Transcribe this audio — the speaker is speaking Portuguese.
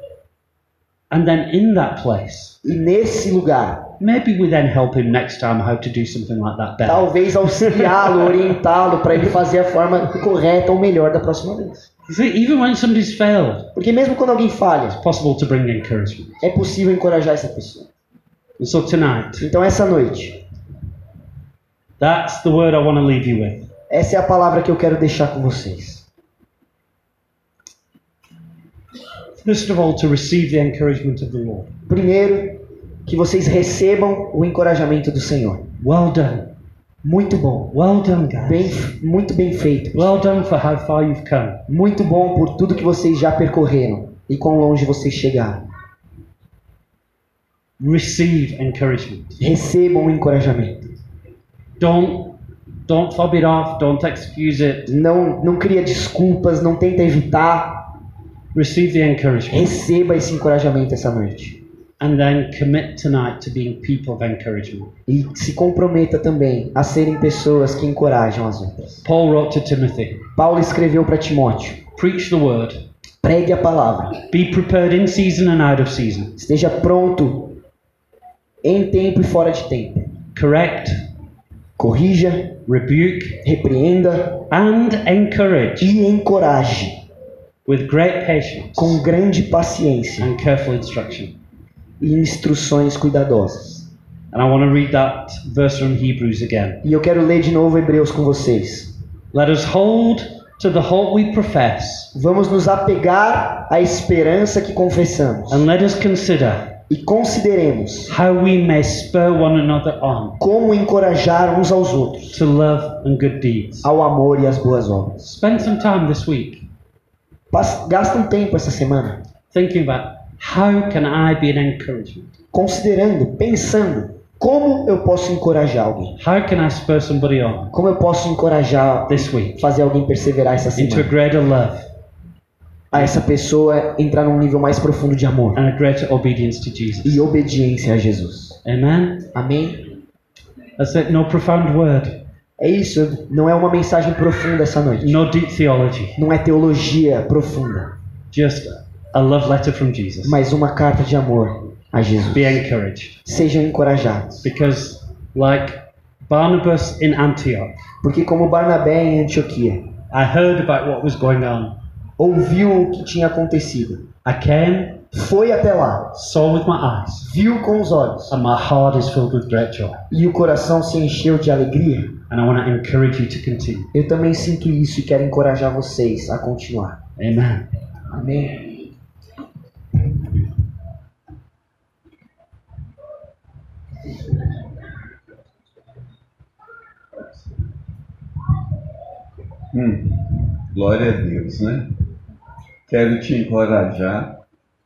And then in that place, E nesse lugar, maybe we then help him next time how to do something like that better. talvez auxiliá-lo, orientá-lo para ele fazer a forma correta ou melhor da próxima vez. You see, even when somebody's failed, Porque mesmo quando alguém falha, possible to bring encouragement. é possível encorajar essa pessoa. And so tonight, Então essa noite, that's the word I want to leave you with. essa é a palavra que eu quero deixar com vocês. First of all, to receive the encouragement of the Lord. Primeiro, que vocês recebam o encorajamento do Senhor. Well done. Muito bom. Well done, guys. Bem, muito bem feito. Well done for how far you've come. Muito bom por tudo que vocês já percorreram e quão longe vocês chegaram. Receive encouragement. Recebam o encorajamento. Don't don't fob it off. Don't excuse it. Não, não cria desculpas, não tenta evitar. Receive the encouragement, Receba esse encorajamento essa noite. and then commit tonight to being people of encouragement. E se comprometa também a serem pessoas que encorajam as outras. Paul wrote to Timothy, Paulo escreveu para Timóteo: "Preach the word. pregue a palavra, Be prepared in season and out of season. esteja pronto em tempo e fora de tempo. Correct, Corrija, rebuke, repreenda and encourage e encoraje with great patience com grande paciência and careful instruction." e instruções cuidadosas. And I want to read that verse from Hebrews again. E eu quero ler de novo Hebreus com vocês. Let us hold to the hope we profess, Vamos nos apegar à esperança que confessamos and let us consider e consideremos how we may spur one another on como encorajar uns aos outros to love and good deeds. ao amor e às boas obras. Spend some time this week Pas- Gasta um tempo essa semana thinking about how can I be an encouragement? considerando, pensando como eu posso encorajar alguém, How can I spur somebody on como eu posso encorajar, this week fazer alguém perseverar essa into a semana, greater love a essa pessoa entrar num nível mais profundo de amor and a greater obedience to Jesus? e obediência a Jesus. Amen. Amém? That's it. No profound word, É isso, não é uma mensagem profunda essa noite. no deep theology, Não é teologia profunda, just a love letter from Jesus. mas uma carta de amor a Jesus. Be encouraged. Sejam encorajados, Because, like Barnabas in Antioch, porque como Barnabé em Antioquia I heard about what was going on. ouviu o que tinha acontecido, I came, foi até lá, saw with my eyes, viu com os olhos and my heart is filled with great joy. e o coração se encheu de alegria. And I want to encourage you to continue. Eu também sinto isso e quero encorajar vocês a continuar. Amen. Amém. Hum, glória a Deus, né? Quero te encorajar